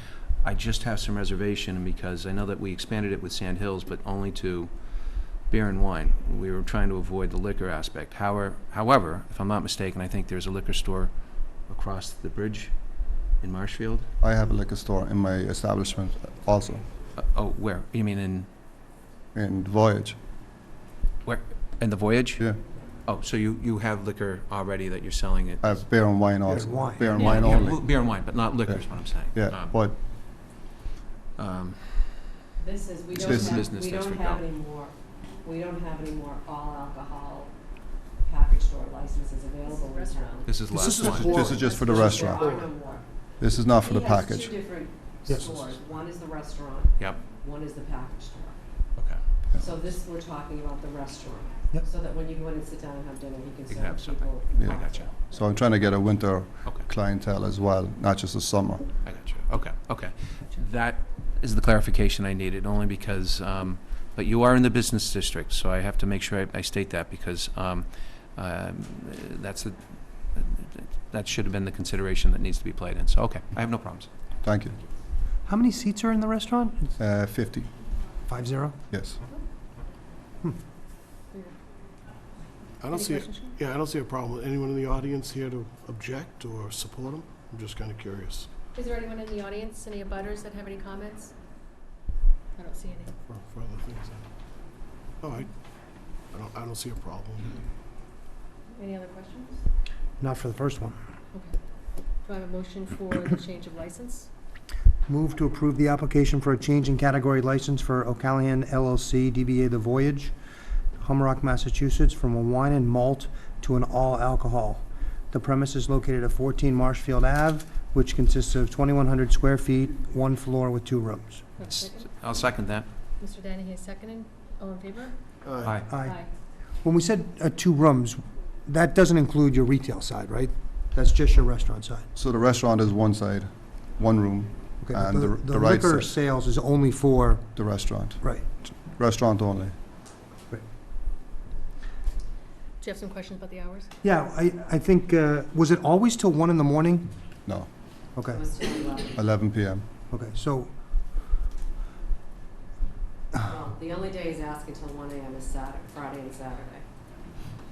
I just have some reservation because I know that we expanded it with Sand Hills, but only to beer and wine. We were trying to avoid the liquor aspect. However, however, if I'm not mistaken, I think there's a liquor store across the bridge in Marshfield. I have a liquor store in my establishment also, Uh, oh, where? You mean in in Voyage. where? In the Voyage? Yeah, Oh, so you, you have liquor already that you're selling at? I have beer and wine and also. wine. Beer Uh, and Yeah, wine yeah, only. Beer and wine, but not liquor is what I'm saying. Yeah, Um, but um, This is, we It's don't business. have, Business we don't district, have no. any more, we don't have any more all alcohol package store licenses available in town. This is This last is just one. one. this is just for the There are restaurant. no more. This is not for the He has two package. different Yes. stores, one is the restaurant, Yep, one is the package store. okay. So this, we're talking about the restaurant. Yep. So that when you go in and sit down and have dinner, he You can can have serve something. people. I Yeah. gotcha, So I'm trying to get a winter okay. clientele as well, not just the summer. I got you. Okay, okay. That is the clarification I needed, only because, um, but you are in the business district, so I have to make sure I, I state that because, um, um, that's the, that should have been the consideration that needs to be played in. So, okay, I have no problems. Thank you. How many seats are in the restaurant? It's Uh, Fifty, Five zero? yes. I don't see, yeah, I don't see a problem. Anyone in the audience here to object or support them? I'm just kind of curious. Is there anyone in the audience, any abutters that have any comments? I don't see any. for- for other things. All right. I don't, I don't see a problem. Any other questions? Not for the first one. Okay. Do I have a motion for the change of license? Move to approve the application for a change in category license for O'Callaghan LLC, DBA The Voyage, Humrock, Massachusetts, from a wine and malt to an all alcohol. The premise is located at 14 Marshfield Ave, which consists of 2,100 square feet, one floor with two rooms. Do I have a second? I'll second that. Mr. Danahy is seconded. All in favor? Aye. Aye. When we said uh, two rooms, that doesn't include your retail side, right? That's just your restaurant side? So the restaurant is one side, one room, Okay, And but the- the the right liquor side. sales is only for, the restaurant, right. restaurant only. Do you have some questions about the hours? Yeah, I, I think, uh, was it always till one in the morning? No, Okay, It was till eleven. eleven PM. okay, so, Well, the only day he's asking till one AM is Saturday, Friday and Saturday.